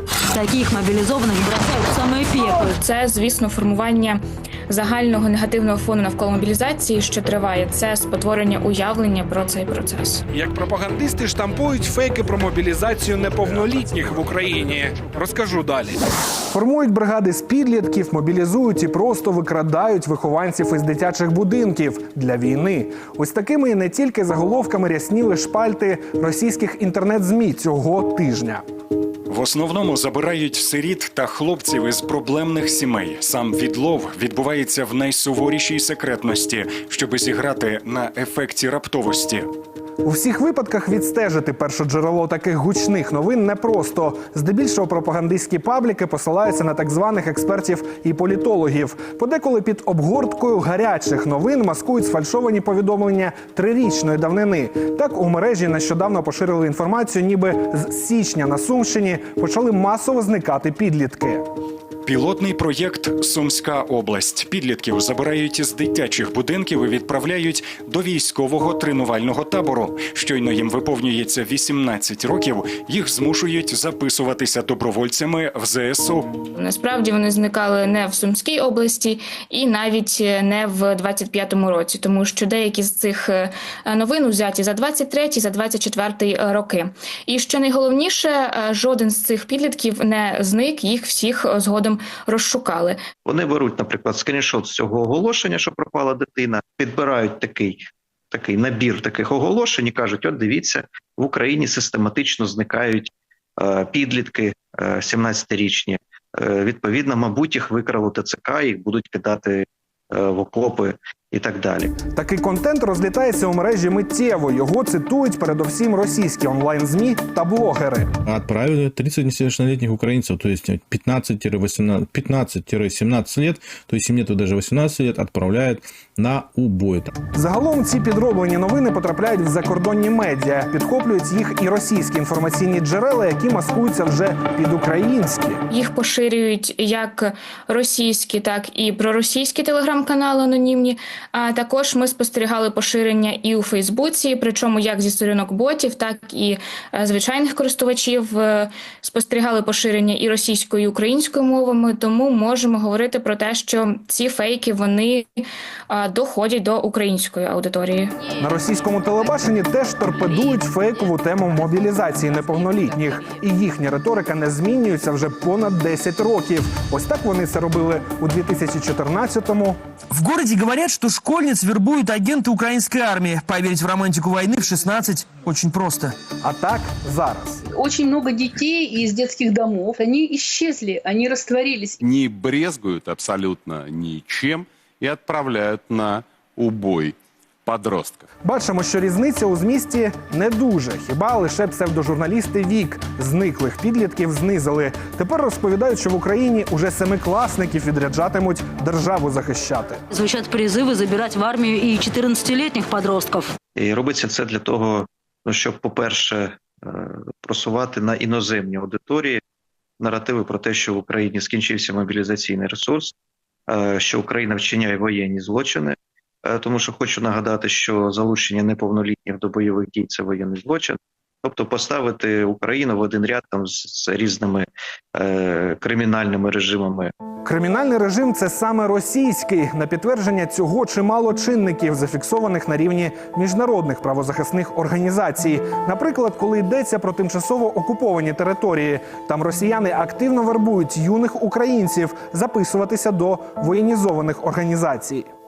Таких мобілізованих бросають саме пекло. Це, звісно, формування загального негативного фону навколо мобілізації, що триває. Це спотворення уявлення про цей процес. Як пропагандисти штампують фейки про мобілізацію неповнолітніх в Україні. Розкажу далі. Формують бригади з підлітків, мобілізують і просто викрадають вихованців із дитячих будинків для війни. Ось такими і не тільки заголовками рясніли шпальти російських інтернет-змі цього тижня. В основному забирають сиріт та хлопців із проблемних сімей. Сам відлов відбувається в найсуворішій секретності, щоби зіграти на ефекті раптовості. У всіх випадках відстежити перше джерело таких гучних новин непросто. Здебільшого пропагандистські пабліки посилаються на так званих експертів і політологів. Подеколи під обгорткою гарячих новин маскують сфальшовані повідомлення трирічної давнини. Так у мережі нещодавно поширили інформацію, ніби з січня на Сумщині почали масово зникати підлітки. Пілотний проєкт Сумська область. Підлітків забирають із дитячих будинків і відправляють до військового тренувального табору. Щойно їм виповнюється 18 років. Їх змушують записуватися добровольцями в ЗСУ. Насправді вони зникали не в Сумській області і навіть не в 25-му році, тому що деякі з цих е, новин взяті за 23 за 24 роки. І що найголовніше, е, жоден з цих підлітків не зник, їх всіх е, згодом розшукали. Вони беруть, наприклад, скріншот з цього оголошення, що пропала дитина, підбирають такий, такий набір таких оголошень і кажуть: от дивіться, в Україні систематично зникають е, підлітки е, 17-річні. Е, відповідно, мабуть, їх викрало ТЦК, їх будуть кидати е, в окопи і так далі. Такий контент розлітається у мережі миттєво. Його цитують передовсім російські онлайн-змі та блогери. Отправили 30 несовершеннолетних украинцев, то есть 15-18 15-17 лет, то есть им нету даже 18 лет, отправляют на убой. Загалом ці підроблені новини потрапляють в закордонні медіа, підхоплюють їх і російські інформаційні джерела, які маскуються вже під українські. Їх поширюють як російські, так і проросійські телеграм-канали анонімні. А також ми спостерігали поширення і у Фейсбуці, причому як зі сторінок ботів, так і е, звичайних користувачів. Е, Спостерігали поширення і російською, і українською мовами. Тому можемо говорити про те, що ці фейки вони е, доходять до української аудиторії. На російському телебаченні теж торпедують фейкову тему мобілізації неповнолітніх, і їхня риторика не змінюється вже понад 10 років. Ось так вони це робили у 2014-му, В городе говорят, что школьниц вербуют агенты украинской армии. Поверить в романтику войны в 16 очень просто. а так зараз. Очень много детей из детских домов, они исчезли, они растворились. не брезгуют абсолютно ничем и отправляют на убой подростков. Бачимо, що різниця у змісті не дуже. Хіба лише псевдожурналісти вік зниклих підлітків знизили. Тепер розповідають, що в Україні уже семикласників відряджатимуть державу захищати. Звучат призывы забирать в армию и 14-летних подростков. І робиться це для того, ну, щоб, по-перше, е, просувати на іноземні аудиторії наративи про те, що в Україні скінчився мобілізаційний ресурс, е, що Україна вчиняє воєнні злочини. Е, Тому що хочу нагадати, що залучення неповнолітніх до бойових дій це воєнний злочин. Тобто поставити Україну в один ряд там з, з різними е, кримінальними режимами Кримінальний режим це саме російський. На підтвердження цього чимало чинників, зафіксованих на рівні міжнародних правозахисних організацій. Наприклад, коли йдеться про тимчасово окуповані території, там росіяни активно вербують юних українців записуватися до воєнізованих організацій.